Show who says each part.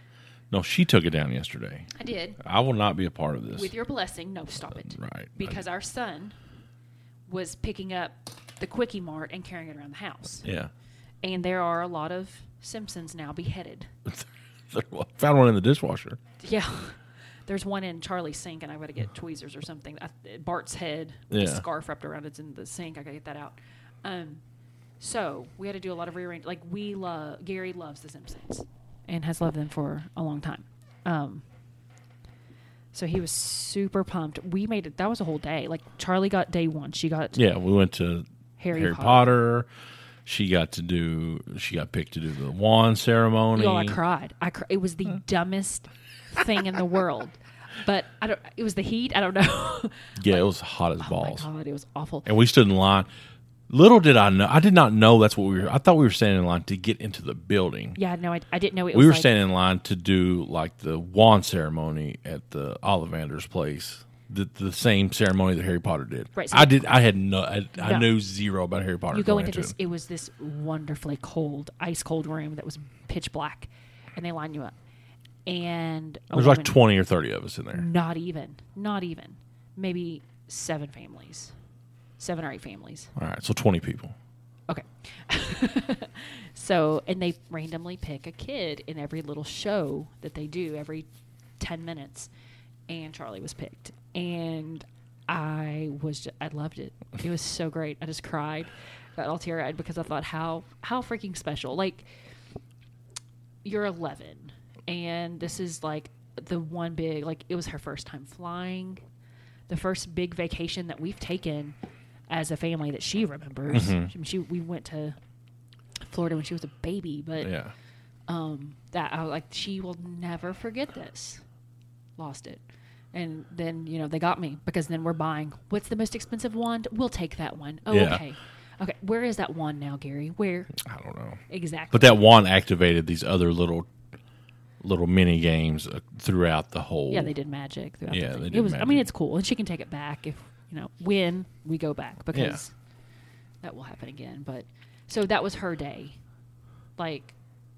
Speaker 1: No, she took it down yesterday.
Speaker 2: I did.
Speaker 1: I will not be a part of this.
Speaker 2: With your blessing, no, stop it.
Speaker 1: Right.
Speaker 2: Because our son was picking up the Quickie Mart and carrying it around the house.
Speaker 1: yeah.
Speaker 2: And there are a lot of Simpsons now beheaded.
Speaker 1: Found one in the dishwasher.
Speaker 2: Yeah. There's one in Charlie's sink, and I got to get tweezers or something. I, Bart's head,
Speaker 1: Yeah.
Speaker 2: the scarf wrapped around it's in the sink. I got to get that out. Um, so we had to do a lot of rearrange. Like we love Gary loves The Simpsons and has loved them for a long time. Um, so he was super pumped. We made it. That was a whole day. Like Charlie got day one. She got
Speaker 1: Yeah, we went to
Speaker 2: Harry
Speaker 1: Harry,
Speaker 2: Potter.
Speaker 1: Potter. She got to do. She got picked to do the wand ceremony.
Speaker 2: Y'all, I cried. I cr- it was the dumbest thing in the world. But I don't. It was the heat. I don't know.
Speaker 1: yeah, it was hot as
Speaker 2: oh my
Speaker 1: balls,
Speaker 2: god, it was awful.
Speaker 1: and we stood in line. Little did I know. I did not know that's what we were. I thought we were standing in line to get into the building.
Speaker 2: Yeah, no, I, I didn't know it.
Speaker 1: we
Speaker 2: was
Speaker 1: were
Speaker 2: like,
Speaker 1: standing in line to do like the wand ceremony at the Ollivander's place. The, the same ceremony that Harry Potter did.
Speaker 2: Right, so-
Speaker 1: I did. I had no. I, I
Speaker 2: No.
Speaker 1: knew zero about Harry Potter.
Speaker 2: You go
Speaker 1: going
Speaker 2: into this.
Speaker 1: it.
Speaker 2: It was this wonderfully cold, ice cold room that was pitch black, and they line you up. And a
Speaker 1: There's like
Speaker 2: woman-
Speaker 1: twenty or thirty of us in there.
Speaker 2: Not even. Not even. Maybe seven families, seven or eight families.
Speaker 1: All right, so twenty people.
Speaker 2: Okay. so, and they randomly pick a kid in every little show that they do every 10 minutes. And Charlie was picked. And I was, just, I loved it. It was so great. I just cried, got all teary eyed because I thought, how, how freaking special. Like, you're 11, and this is like the one big, like, it was her first time flying, the first big vacation that we've taken as a family that she remembers.
Speaker 1: Mm-hmm.
Speaker 2: I mean, she, we went to Florida when she was a baby, but
Speaker 1: Yeah.
Speaker 2: um, that I was like she will never forget this. Lost it, and then you know they got me because then we're buying. What's the most expensive wand? We'll take that one. Oh,
Speaker 1: Yeah.
Speaker 2: okay, okay. Where is that wand now, Gary? Where
Speaker 1: I don't know.
Speaker 2: exactly?
Speaker 1: But that wand activated these other little little mini games uh, throughout the whole.
Speaker 2: yeah, they did magic. Throughout the
Speaker 1: Yeah,
Speaker 2: thing.
Speaker 1: they
Speaker 2: It
Speaker 1: did
Speaker 2: was. I mean,
Speaker 1: magic.
Speaker 2: it's cool, and she can take it back if you know when we go back because that will happen again. But so that was her day, like